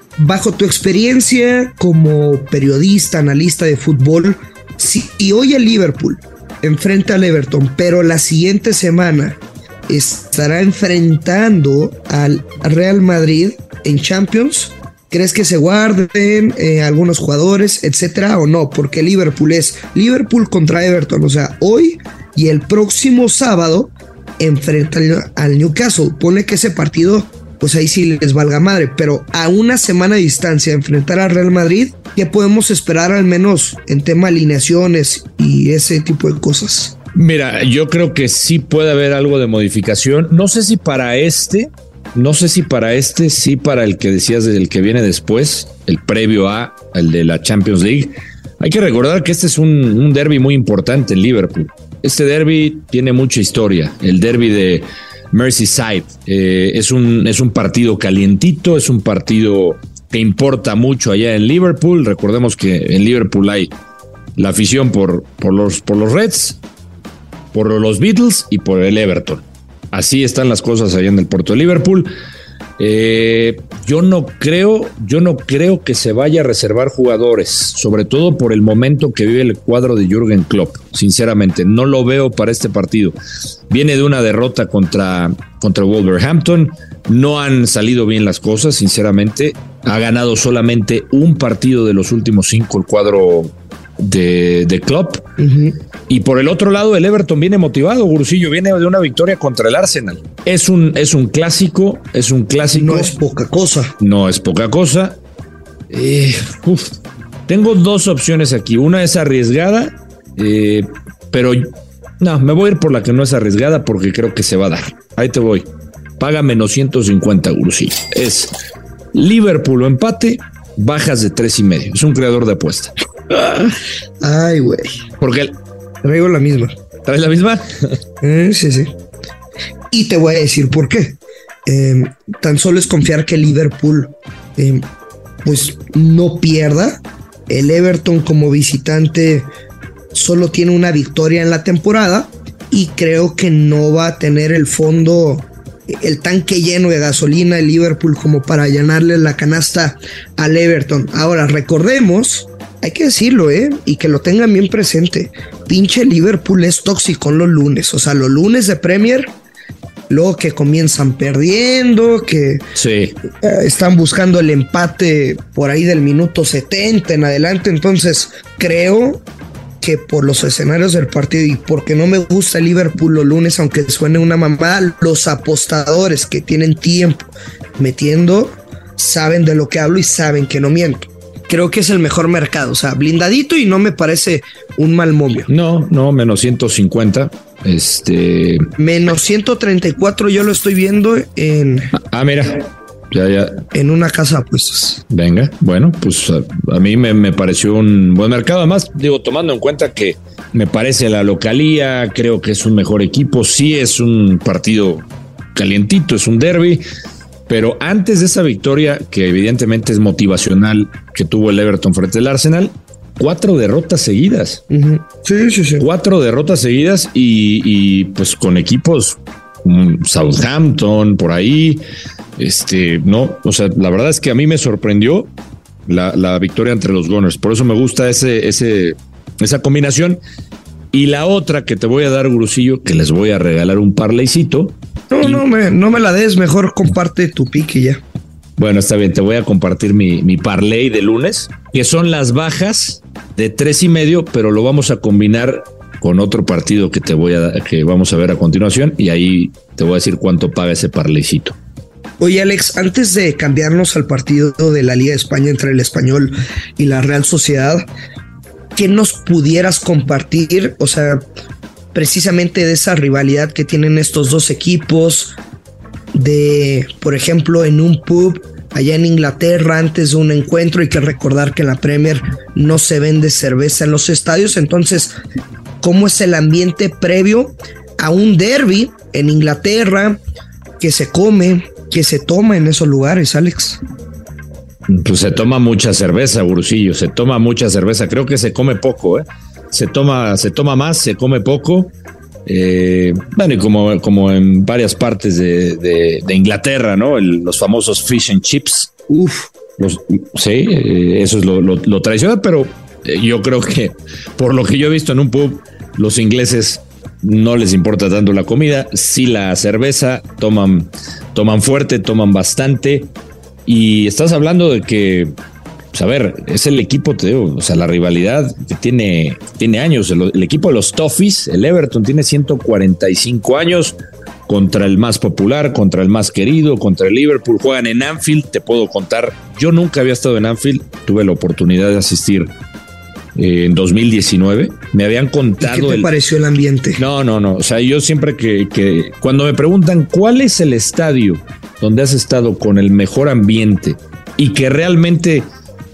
bajo tu experiencia como periodista, analista de fútbol, si hoy el Liverpool enfrenta al Everton, pero la siguiente semana estará enfrentando al Real Madrid en Champions. ¿Crees que se guarden eh, algunos jugadores, etcétera, o no? Porque Liverpool es Liverpool contra Everton. O sea, hoy y el próximo sábado enfrentan al Newcastle. Pone que ese partido, pues ahí sí les valga madre. Pero a una semana de distancia, enfrentar al Real Madrid, ¿qué podemos esperar al menos en tema alineaciones y ese tipo de cosas? Mira, yo creo que sí puede haber algo de modificación. No sé si para este, no sé si para este, sí para el que decías del que viene después, el previo a el de la Champions League. Hay que recordar que este es un, un derby muy importante en Liverpool. Este derby tiene mucha historia. El derby de Merseyside eh, es, un, es un partido calientito, es un partido que importa mucho allá en Liverpool. Recordemos que en Liverpool hay la afición por, por, los, por los Reds, por los Beatles y por el Everton. Así están las cosas allá en el puerto de Liverpool. Eh, yo no creo, yo no creo que se vaya a reservar jugadores, sobre todo por el momento que vive el cuadro de Jürgen Klopp. Sinceramente, no lo veo para este partido. Viene de una derrota contra, contra Wolverhampton. No han salido bien las cosas, sinceramente. Ha ganado solamente un partido de los últimos cinco el cuadro de, de Klopp. Y por el otro lado, el Everton viene motivado, Gurusillo, viene de una victoria contra el Arsenal. Es un, es un clásico, es un clásico. No es poca cosa. No es poca cosa. Eh, uf. Tengo dos opciones aquí. Una es arriesgada, eh, pero no, me voy a ir por la que no es arriesgada porque creo que se va a dar. Ahí te voy. Paga menos 150, Gurusillo. Es Liverpool o empate, bajas de tres y medio. Es un creador de apuesta. Ay, güey. Porque traigo la misma. ¿Traes la misma? Eh, sí, sí. Y te voy a decir por qué. Eh, tan solo es confiar que Liverpool, eh, pues no pierda. El Everton como visitante solo tiene una victoria en la temporada y creo que no va a tener el fondo, el tanque lleno de gasolina el Liverpool como para llenarle la canasta al Everton. Ahora recordemos hay que decirlo, ¿eh? Y que lo tengan bien presente. pinche Liverpool es tóxico los lunes. O sea, los lunes de Premier, luego que comienzan perdiendo, que Sí. eh, están buscando el empate por ahí del minuto 70 en adelante. Entonces, creo que por los escenarios del partido y porque no me gusta el Liverpool los lunes, aunque suene una mamada, los apostadores que tienen tiempo metiendo saben de lo que hablo y saben que no miento. Creo que es el mejor mercado, o sea, blindadito y no me parece un mal momio. No, no, menos 150. Este. Menos 134 yo lo estoy viendo en, Ah, mira. Ya, ya. en una casa de apuestas. Venga, bueno, pues a, a mí me, me pareció un buen mercado. Además, digo, tomando en cuenta que me parece la localía, creo que es un mejor equipo. Sí, es un partido calientito, es un derby. Pero antes de esa victoria, que evidentemente es motivacional, que tuvo el Everton frente al Arsenal, cuatro derrotas seguidas. Sí, sí, sí. Cuatro derrotas seguidas y, y, pues con equipos como Southampton por ahí. Este, no, o sea, la verdad es que a mí me sorprendió la, la victoria entre los Gunners. Por eso me gusta ese, ese, esa combinación. Y la otra que te voy a dar, Gurusillo, que les voy a regalar un parleycito. No, no me, no me la des, mejor comparte tu pique ya. Bueno, está bien, te voy a compartir mi, mi parlay de lunes, que son las bajas de tres y medio, pero lo vamos a combinar con otro partido que te voy a que vamos a ver a continuación y ahí te voy a decir cuánto paga ese parleycito. Oye, Alex, antes de cambiarnos al partido de la Liga de España entre el Español y la Real Sociedad, ¿qué nos pudieras compartir? O sea, precisamente de esa rivalidad que tienen estos dos equipos, de, por ejemplo, en un pub allá en Inglaterra antes de un encuentro, hay que recordar que en la Premier no se vende cerveza en los estadios, entonces, ¿cómo es el ambiente previo a un derby en Inglaterra que se come, que se toma en esos lugares, Alex? Pues se toma mucha cerveza, Gurusillo, se toma mucha cerveza. Creo que se come poco, ¿eh? Se toma, se toma más, se come poco. Eh, bueno, y como, como en varias partes de, de, de Inglaterra, ¿no? El- los famosos fish and chips. Uf, Los, sí, eh, eso es lo, lo- lo tradicional, pero eh, yo creo que por lo que yo he visto en un pub, los ingleses no les importa tanto la comida, sí la cerveza, toman, toman fuerte, toman bastante. Y estás hablando de que, pues a ver, es el equipo, te digo, o sea, la rivalidad que tiene, tiene años. El, el equipo de los Toffees, el Everton, tiene 145 años contra el más popular, contra el más querido, contra el Liverpool. Juegan en Anfield, te puedo contar. Yo nunca había estado en Anfield, tuve la oportunidad de asistir eh, en 2019. Me habían ¿y ¿qué contado te el, pareció el ambiente? no, no, no. O sea, yo siempre que, que cuando me preguntan cuál es el estadio donde has estado con el mejor ambiente y que realmente